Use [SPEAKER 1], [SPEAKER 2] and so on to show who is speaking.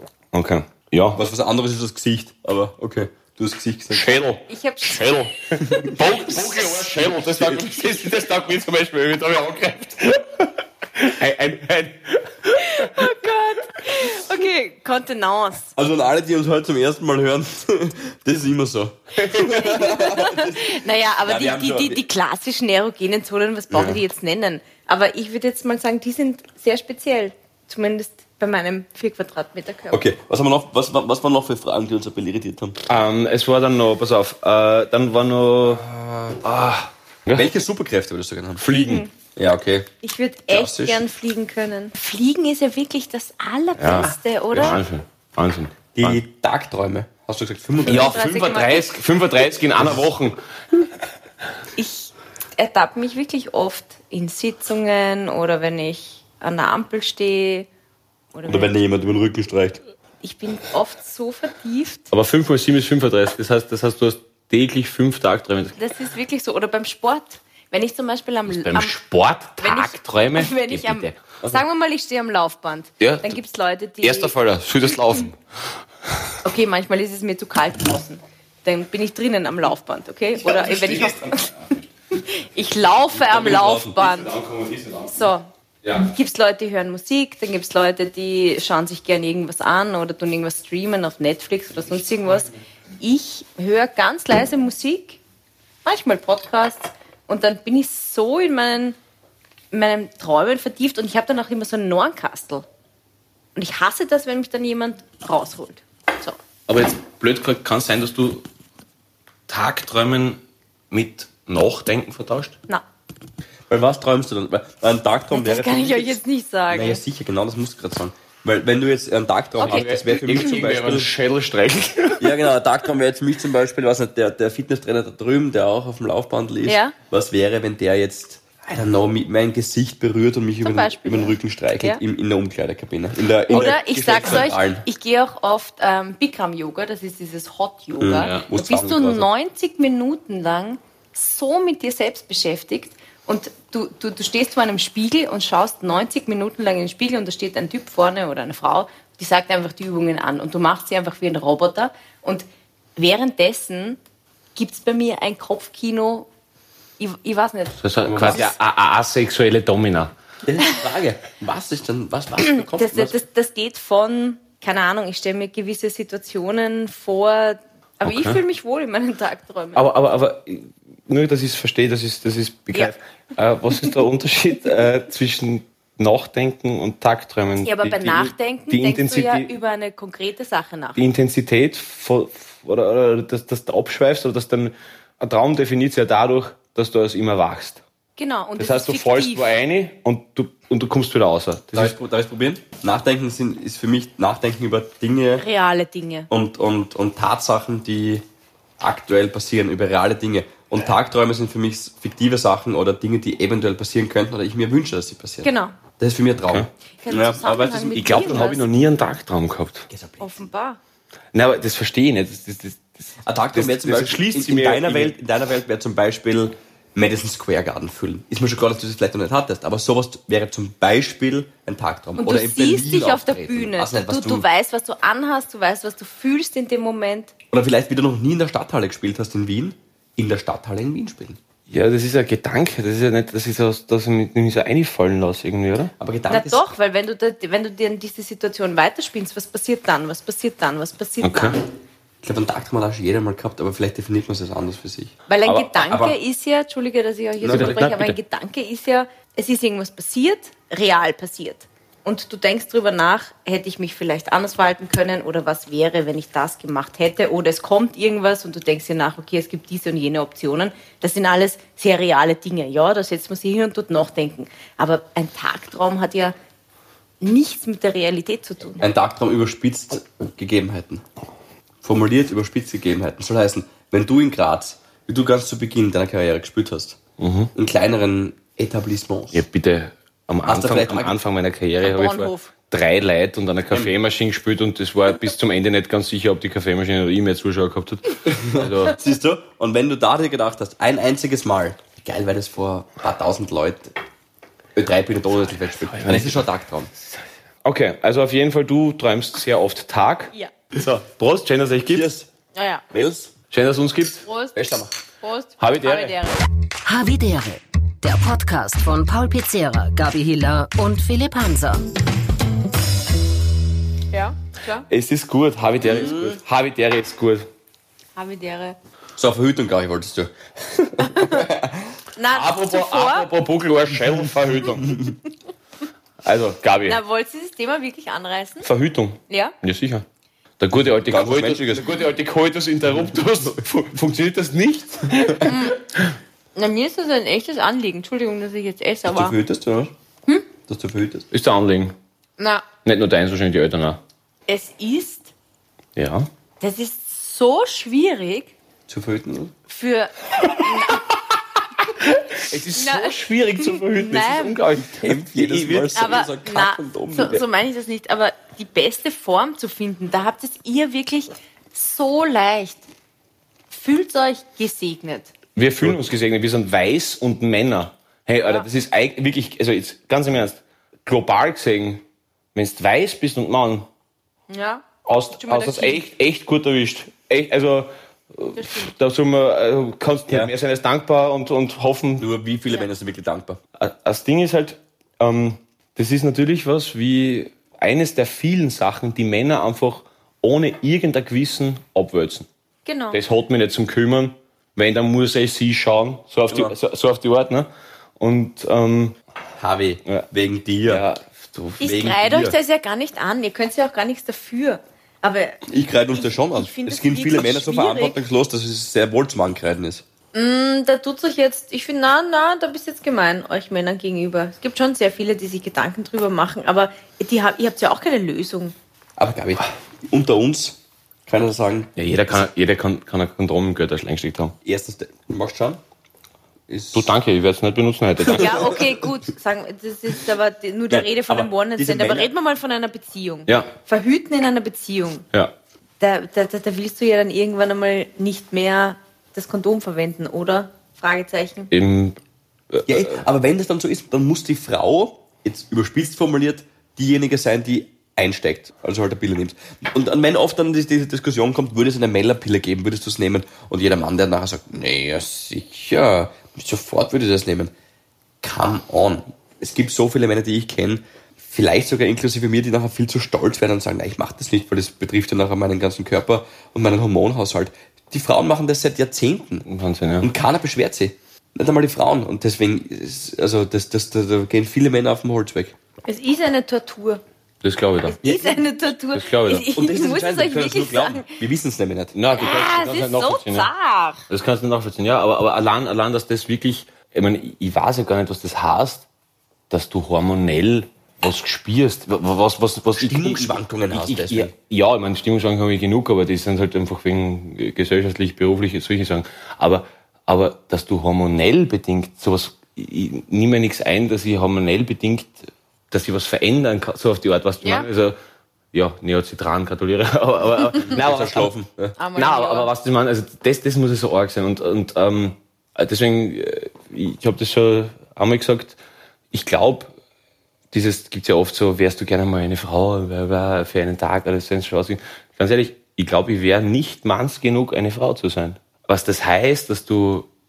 [SPEAKER 1] okay. Ja.
[SPEAKER 2] was, was anderes ist das Gesicht, aber okay, du hast Gesicht gesagt.
[SPEAKER 1] Schädel.
[SPEAKER 3] Ich habe
[SPEAKER 1] Schädel. Bogelohr Schädel. Das taugt das, das taugt mir zum Beispiel, wenn ich da mich angreift. Ein, ein, ein.
[SPEAKER 3] Okay, Kontenance.
[SPEAKER 2] Also an alle, die uns heute zum ersten Mal hören, das ist immer so.
[SPEAKER 3] Naja, aber
[SPEAKER 2] Na, wir haben
[SPEAKER 3] die, die,
[SPEAKER 2] schon-
[SPEAKER 3] die, die klassischen erogenen Zonen, was brauche ich die jetzt nennen? Aber ich würde jetzt mal sagen, die sind sehr speziell. Zumindest bei meinem 4 Quadratmeter Körper.
[SPEAKER 2] Okay, was haben wir noch, was, was waren noch für Fragen, die uns ein bisschen irritiert haben?
[SPEAKER 1] Ähm, es war dann noch, pass auf, äh, dann war noch
[SPEAKER 2] Welche Superkräfte würdest du gerne haben? Mhm.
[SPEAKER 1] Fliegen.
[SPEAKER 2] Ja, okay.
[SPEAKER 3] Ich würde echt
[SPEAKER 2] Klassisch.
[SPEAKER 3] gern fliegen können. Fliegen ist ja wirklich das Allerbeste,
[SPEAKER 2] genau.
[SPEAKER 3] oder?
[SPEAKER 1] Wahnsinn. Wahnsinn.
[SPEAKER 2] Die Tagträume. Hast du gesagt 35?
[SPEAKER 1] Ja,
[SPEAKER 3] 35,
[SPEAKER 1] 35, 35 in einer Woche.
[SPEAKER 3] Ich ertappe mich wirklich oft in Sitzungen oder wenn ich an der Ampel stehe Oder,
[SPEAKER 2] Oder wenn
[SPEAKER 3] wenn
[SPEAKER 2] dir jemand über den Rücken streicht.
[SPEAKER 3] ich bin oft so vertieft.
[SPEAKER 1] Aber 5 mal 7 ist 35. Das heißt, das heißt, du hast täglich 5 Tagträume.
[SPEAKER 3] Das ist wirklich so. Oder beim Sport. Wenn ich zum Beispiel am,
[SPEAKER 1] Beim
[SPEAKER 3] am
[SPEAKER 1] Sport
[SPEAKER 3] wenn ich-
[SPEAKER 1] Tagträume?
[SPEAKER 3] Wenn ich
[SPEAKER 1] Geh
[SPEAKER 3] am,
[SPEAKER 1] bitte.
[SPEAKER 3] sagen wir mal, ich stehe am Laufband.
[SPEAKER 1] Ja,
[SPEAKER 3] dann
[SPEAKER 1] du-
[SPEAKER 3] gibt es Leute, die.
[SPEAKER 1] Erster Faller, für das Laufen.
[SPEAKER 3] Okay, manchmal ist es mir zu kalt draußen. Dann bin ich drinnen am Laufband, okay? Oder wenn ich noch. ich laufe am Laufband. So.
[SPEAKER 1] Ja.
[SPEAKER 3] Gibt es Leute, die hören Musik, dann gibt es Leute, die schauen sich gerne irgendwas an oder tun irgendwas streamen auf Netflix oder sonst irgendwas. Ich höre ganz leise Musik, manchmal Podcasts und dann bin ich so in meinen, in meinen Träumen vertieft und ich habe dann auch immer so einen Nornkastel. Und ich hasse das, wenn mich dann jemand rausholt. So.
[SPEAKER 2] Aber jetzt blöd gefragt, kann es sein, dass du
[SPEAKER 4] Tagträumen mit Nachdenken vertauscht?
[SPEAKER 3] Na,
[SPEAKER 2] Weil was träumst du dann? Weil ein Tagtraum wäre.
[SPEAKER 3] das kann ich euch jetzt nicht sagen.
[SPEAKER 2] Naja, sicher, genau das musst du gerade sagen. Weil wenn du jetzt einen Tagtraum
[SPEAKER 3] Okay.
[SPEAKER 2] hast, das wäre für mich zum Beispiel.
[SPEAKER 1] Schädel streichelt.
[SPEAKER 2] Ja genau, ein Tagtraum wäre jetzt für mich zum Beispiel, was nicht, der, der Fitnesstrainer da drüben, der auch auf dem Laufband ist,
[SPEAKER 3] Ja.
[SPEAKER 2] was wäre, wenn der jetzt, I don't know, mi- mein Gesicht berührt und mich über den,
[SPEAKER 3] Beispiel,
[SPEAKER 2] über den
[SPEAKER 3] ja.
[SPEAKER 2] Rücken streichelt
[SPEAKER 3] Ja.
[SPEAKER 2] im, in der Umkleidekabine. In der, in
[SPEAKER 3] Oder
[SPEAKER 2] der
[SPEAKER 3] ich sag's euch,
[SPEAKER 2] geschlechtsneutralen.
[SPEAKER 3] ich gehe auch oft ähm, Bikram Yoga, das ist dieses Hot Yoga.
[SPEAKER 2] ja.
[SPEAKER 3] Da bist du
[SPEAKER 2] Quasi.
[SPEAKER 3] 90 Minuten lang so mit dir selbst beschäftigt und du, du, du stehst vor einem Spiegel und schaust 90 Minuten lang in den Spiegel und da steht ein Typ vorne oder eine Frau, die sagt einfach die Übungen an und du machst sie einfach wie ein Roboter und währenddessen gibt's bei mir ein Kopfkino, ich, ich weiß nicht.
[SPEAKER 1] Das ist quasi eine a- asexuelle Domina.
[SPEAKER 2] Das ist die Frage. Was ist denn, was, was bekommt
[SPEAKER 3] Das,
[SPEAKER 2] was?
[SPEAKER 3] das, das geht von, keine Ahnung, ich stelle mir gewisse Situationen vor, aber ich fühle mich wohl in meinen Tagträumen.
[SPEAKER 1] Aber, aber, aber nur, dass ich es verstehe, dass ich dass ich's begreife. Äh, was ist der Unterschied äh, zwischen Nachdenken und Tagträumen?
[SPEAKER 3] ja, aber
[SPEAKER 1] Die-
[SPEAKER 3] bei
[SPEAKER 1] die-
[SPEAKER 3] Nachdenken
[SPEAKER 1] die
[SPEAKER 3] denkst du ja
[SPEAKER 1] Intensität-
[SPEAKER 3] über eine konkrete Sache nach.
[SPEAKER 1] die Intensität von, oder, oder dass, dass du abschweifst oder dass dein ein Traum definiert sich ja dadurch, dass du aus ihm erwachst.
[SPEAKER 3] Genau. Und
[SPEAKER 1] Das,
[SPEAKER 3] das
[SPEAKER 1] heißt, du
[SPEAKER 3] ist
[SPEAKER 1] fallst
[SPEAKER 3] fiktiv.
[SPEAKER 1] wo ein und du, und du kommst wieder raus. Das
[SPEAKER 2] Darf
[SPEAKER 1] ist,
[SPEAKER 2] ich es probieren? Nachdenken sind, ist für mich Nachdenken über Dinge
[SPEAKER 3] Reale Dinge.
[SPEAKER 2] und, und, und Tatsachen, die aktuell passieren, über reale Dinge. Und Tagträume sind für mich fiktive Sachen oder Dinge, die eventuell passieren könnten oder ich mir wünsche, dass sie passieren.
[SPEAKER 3] Genau.
[SPEAKER 2] Das ist für mich ein Traum.
[SPEAKER 3] Kein
[SPEAKER 2] Ja,
[SPEAKER 3] Zusammenhang
[SPEAKER 2] aber es ist,
[SPEAKER 3] mit Oh.
[SPEAKER 2] ich glaube,
[SPEAKER 1] dann habe ich noch nie einen Tagtraum gehabt.
[SPEAKER 3] Offenbar.
[SPEAKER 1] Nein, aber das verstehe ich nicht. Das, das, das, das,
[SPEAKER 2] ein Tagtraum
[SPEAKER 1] Das-
[SPEAKER 2] wäre zum
[SPEAKER 1] das
[SPEAKER 2] Beispiel,
[SPEAKER 1] schließt
[SPEAKER 2] in,
[SPEAKER 1] sie
[SPEAKER 2] in,
[SPEAKER 1] mir
[SPEAKER 2] deiner
[SPEAKER 1] in-
[SPEAKER 2] Welt, in deiner Welt wäre zum Beispiel Madison Square Garden füllen. Ist mir schon klar, dass du das vielleicht noch nicht hattest, aber sowas wäre zum Beispiel ein Tagtraum.
[SPEAKER 3] Und
[SPEAKER 2] oder
[SPEAKER 3] du
[SPEAKER 2] in
[SPEAKER 3] siehst
[SPEAKER 2] Berlin
[SPEAKER 3] dich auf der
[SPEAKER 2] auftreten.
[SPEAKER 3] Bühne.
[SPEAKER 2] Weiß nicht, was
[SPEAKER 3] du, du weißt, was du anhast, du weißt, was du fühlst in dem Moment.
[SPEAKER 2] Oder vielleicht, wie du noch nie in der Stadthalle gespielt hast in Wien, in der Stadthalle in Wien spielen.
[SPEAKER 1] ja, das ist ein Gedanke. Das ist ja nicht, dass ich so, dass ich mich nicht so einfallen lasse irgendwie, oder?
[SPEAKER 2] Aber
[SPEAKER 3] Na
[SPEAKER 2] Gedanke
[SPEAKER 3] doch, weil wenn du, da, wenn du dir in diese Situation weiterspielst, was passiert dann? Was passiert dann? Was passiert
[SPEAKER 1] Okay.
[SPEAKER 3] dann?
[SPEAKER 2] ich glaube, einen Tagtraum hat auch schon jeder mal gehabt, aber vielleicht definiert man es anders für sich.
[SPEAKER 3] Weil ein
[SPEAKER 1] Aber-
[SPEAKER 3] Gedanke
[SPEAKER 1] aber-
[SPEAKER 3] ist ja, Entschuldige, dass ich euch jetzt
[SPEAKER 1] Nein,
[SPEAKER 3] unterbreche,
[SPEAKER 1] nein,
[SPEAKER 3] aber ein
[SPEAKER 1] bitte.
[SPEAKER 3] Gedanke ist ja, es ist irgendwas passiert, real passiert. Und du denkst drüber nach, hätte ich mich vielleicht anders verhalten können oder was wäre, wenn ich das gemacht hätte oder es kommt irgendwas und du denkst dir nach, okay, es gibt diese und jene Optionen. Das sind alles sehr reale Dinge. Ja, da setzt man sich hin und tut nachdenken. Aber ein Tagtraum hat ja nichts mit der Realität zu tun.
[SPEAKER 2] Ein Tagtraum überspitzt Gegebenheiten. Formuliert überspitzt Gegebenheiten. Soll heißen, wenn du in Graz, wie du ganz zu Beginn deiner Karriere gespielt hast, in kleineren Etablissements,
[SPEAKER 1] Ja, bitte. Am
[SPEAKER 2] Hast du
[SPEAKER 1] Anfang,
[SPEAKER 2] vielleicht
[SPEAKER 1] am
[SPEAKER 2] auch-
[SPEAKER 1] Anfang meiner Karriere
[SPEAKER 3] Am
[SPEAKER 1] habe ich vor
[SPEAKER 3] Bahnhof. Ähm.
[SPEAKER 1] drei Leute und einer Kaffeemaschine gespielt und das war bis zum Ende nicht ganz sicher, ob die Kaffeemaschine oder ich mehr Zuschauer gehabt hat. Also,
[SPEAKER 2] siehst du, und wenn du da dir gedacht hast, ein einziges Mal, geil, weil das vor ein paar tausend äh, Leuten Ö3 Bühne Donauwörth wegspielt, dann ist es schon ein Tagtraum.
[SPEAKER 1] okay, also auf jeden Fall, du träumst sehr oft Tag.
[SPEAKER 3] Ja.
[SPEAKER 1] So, Prost, schön, dass es euch gibt.
[SPEAKER 2] Cheers.
[SPEAKER 3] Naja,
[SPEAKER 2] Mädels,
[SPEAKER 1] Schön, dass es uns gibt.
[SPEAKER 3] Prost.
[SPEAKER 2] Wäschlammer.
[SPEAKER 3] Prost.
[SPEAKER 1] Habidere.
[SPEAKER 5] Havidere, der Podcast von Paul Pizzera, Gabi Hiller und Philipp Hanser.
[SPEAKER 3] Ja, klar.
[SPEAKER 1] Es ist gut, Habitäre ist gut. Habitäre ist gut.
[SPEAKER 3] Habidere.
[SPEAKER 2] So, Verhütung, glaube ich, wolltest du.
[SPEAKER 3] Na,
[SPEAKER 1] Apropos,
[SPEAKER 3] zuvor,
[SPEAKER 1] apropos Buckelohr, Schädelverhütung. also, Gabi,
[SPEAKER 3] na, wollt ihr das Thema wirklich anreißen?
[SPEAKER 1] Verhütung.
[SPEAKER 3] Ja?
[SPEAKER 1] Ja, sicher. Der gute alte
[SPEAKER 2] Ganz was
[SPEAKER 1] Coitus,
[SPEAKER 2] Menschliches.
[SPEAKER 1] der gute alte Coitus Interruptus, fu- funktioniert das nicht?
[SPEAKER 3] Na, mir ist das ein echtes Anliegen. Entschuldigung, dass ich jetzt esse,
[SPEAKER 2] Du
[SPEAKER 3] aber.
[SPEAKER 2] verhütest, oder? Hm? Dass du verhütest.
[SPEAKER 1] Ist der Anliegen.
[SPEAKER 3] Na,
[SPEAKER 1] Nicht nur deins, wahrscheinlich die Eltern auch.
[SPEAKER 3] es ist.
[SPEAKER 1] Ja.
[SPEAKER 3] Das ist so schwierig
[SPEAKER 2] Zu verhüten, oder?
[SPEAKER 3] für.
[SPEAKER 1] Es ist
[SPEAKER 3] Na,
[SPEAKER 1] so schwierig zu verhüten. Es ist
[SPEAKER 3] nein.
[SPEAKER 1] unglaublich. Hemd jedes Mal so.
[SPEAKER 3] aber
[SPEAKER 2] so ein
[SPEAKER 3] na,
[SPEAKER 2] Kackkondom
[SPEAKER 3] so,
[SPEAKER 2] wieder.
[SPEAKER 3] so meine ich das nicht. Aber die beste Form zu finden, da habt es ihr wirklich so leicht. Fühlt euch gesegnet.
[SPEAKER 1] Wir fühlen uns gesegnet. Wir sind weiß und Männer. Hey, Alter, das ist eig- wirklich, also jetzt ganz im Ernst, global gesehen, wenn du weiß bist und Mann,
[SPEAKER 3] Ja.
[SPEAKER 1] aus,
[SPEAKER 3] Schon mal
[SPEAKER 1] aus das
[SPEAKER 3] der King.
[SPEAKER 1] echt, echt gut erwischt. Echt, also, da soll man, also, kannst
[SPEAKER 2] Ja.
[SPEAKER 1] nicht mehr sein als dankbar und, und hoffen.
[SPEAKER 2] Nur wie viele Männer sind wirklich dankbar?
[SPEAKER 1] Das Ding ist halt, ähm, das ist natürlich was wie eines der vielen Sachen, die Männer einfach ohne irgendein Gewissen abwälzen.
[SPEAKER 3] Genau.
[SPEAKER 1] das hat mich nicht zum Kümmern. Wenn, dann muss ich sie schauen, so auf die,
[SPEAKER 2] Ja.
[SPEAKER 1] so, so auf die Art. Ne? Und ähm,
[SPEAKER 2] Harvey,
[SPEAKER 1] Ja.
[SPEAKER 2] wegen dir.
[SPEAKER 1] ja,
[SPEAKER 2] Du,
[SPEAKER 3] ich
[SPEAKER 2] wegen
[SPEAKER 3] kreide
[SPEAKER 2] dir.
[SPEAKER 3] euch das ja gar nicht an. Ihr könnt ja auch gar nichts dafür. Aber
[SPEAKER 2] Ich kreide uns das schon an.
[SPEAKER 3] ich find
[SPEAKER 2] Es
[SPEAKER 3] das
[SPEAKER 2] gibt viele
[SPEAKER 3] wirklich
[SPEAKER 2] Männer so
[SPEAKER 3] schwierig.
[SPEAKER 2] verantwortungslos, dass es sehr wohl zum Ankreiden ist.
[SPEAKER 3] da tut euch jetzt, ich finde, na, na, da bist jetzt gemein, euch Männern gegenüber. Es gibt schon sehr viele, die sich Gedanken drüber machen, aber die hab, ihr habt ja auch keine Lösung.
[SPEAKER 2] Aber Gabi, unter uns kann ich sagen,
[SPEAKER 1] ja, jeder kann, jeder kann, kann ein Kondom im Gürtel eingesteckt haben.
[SPEAKER 2] erstens, machst du schauen? Ist
[SPEAKER 1] Du, danke, ich werde es nicht benutzen heute. Danke.
[SPEAKER 3] Ja, okay, gut. Sagen, wir, das ist aber die- nur die
[SPEAKER 2] Nein,
[SPEAKER 3] Rede von
[SPEAKER 2] aber
[SPEAKER 3] einem One-Night-Stand.
[SPEAKER 2] diese
[SPEAKER 3] Aber
[SPEAKER 2] Männer-
[SPEAKER 3] reden wir mal von einer Beziehung.
[SPEAKER 1] Ja.
[SPEAKER 3] Verhüten in einer Beziehung.
[SPEAKER 1] ja.
[SPEAKER 3] Da, da, da, da willst du ja dann irgendwann einmal nicht mehr das Kondom verwenden, oder? Fragezeichen.
[SPEAKER 1] Eben,
[SPEAKER 2] ja, eh, aber wenn das dann so ist, dann muss die Frau, jetzt überspitzt formuliert, diejenige sein, die einsteckt, also halt eine Pille nimmt. Und an wenn oft dann diese diese Diskussion kommt, würde es eine Männerpille geben, würdest du es nehmen? Und jeder Mann, der nachher sagt, nee, ja sicher, sofort würde ich das nehmen. Come on. Es gibt so viele Männer, die ich kenne, vielleicht sogar inklusive mir, die nachher viel zu stolz werden und sagen, nein, ich mache das nicht, weil das betrifft ja nachher meinen ganzen Körper und meinen Hormonhaushalt. Die Frauen machen das seit Jahrzehnten.
[SPEAKER 1] Wahnsinn, ja.
[SPEAKER 2] Und keiner beschwert sich. Nicht einmal die Frauen. Und deswegen, ist, also das, das, da, da gehen viele Männer auf dem Holz weg.
[SPEAKER 3] Es ist eine Tortur.
[SPEAKER 1] das glaube ich da.
[SPEAKER 3] Es ist eine Tortur.
[SPEAKER 1] Das glaube ich doch.
[SPEAKER 3] ich ich muss es euch wirklich sagen.
[SPEAKER 2] Wir wissen es nämlich nicht.
[SPEAKER 1] Nein, du
[SPEAKER 3] Ah,
[SPEAKER 1] kannst, du kannst
[SPEAKER 3] es
[SPEAKER 1] nicht
[SPEAKER 3] ist so
[SPEAKER 1] halt nachvollziehen, ne? ja.
[SPEAKER 3] zart.
[SPEAKER 1] Das kannst du nicht nachvollziehen, ja. Aber, aber allein, allein, dass das wirklich, ich meine, ich- ich weiß ja gar nicht, was das heißt, dass du hormonell was spürst. wa- wa- Was, was, was, ich-
[SPEAKER 2] Stimmungsschwankungen hast
[SPEAKER 1] ich, ich, ja,
[SPEAKER 2] deswegen.
[SPEAKER 1] ja, ich meine, Stimmungsschwankungen habe ich genug, aber die sind halt einfach wegen äh, gesellschaftlich, beruflich, solche Sachen. Aber, aber dass du hormonell bedingt sowas, ich, ich nehme mir nichts ein, dass ich hormonell bedingt, dass ich was verändern kann, so auf die Art, was du
[SPEAKER 3] Ja.
[SPEAKER 1] meinst. Also, ja, Neozitran, gratuliere. aber, aber, aber, nein, aber,
[SPEAKER 2] Schlafen. Ja.
[SPEAKER 3] Einmal
[SPEAKER 1] Nein,
[SPEAKER 3] im
[SPEAKER 1] aber,
[SPEAKER 3] Jahr.
[SPEAKER 1] aber was du meinst, also das, das muss ja so arg sein. Und, und ähm, deswegen, äh, ich habe das schon einmal gesagt, ich glaube, dieses gibt's ja oft so, wärst du gerne mal eine Frau bla, bla, für einen Tag oder so schon aussehen. Ganz ehrlich, ich glaube, ich wäre nicht manns genug, eine Frau zu sein. Was das heißt, dass du,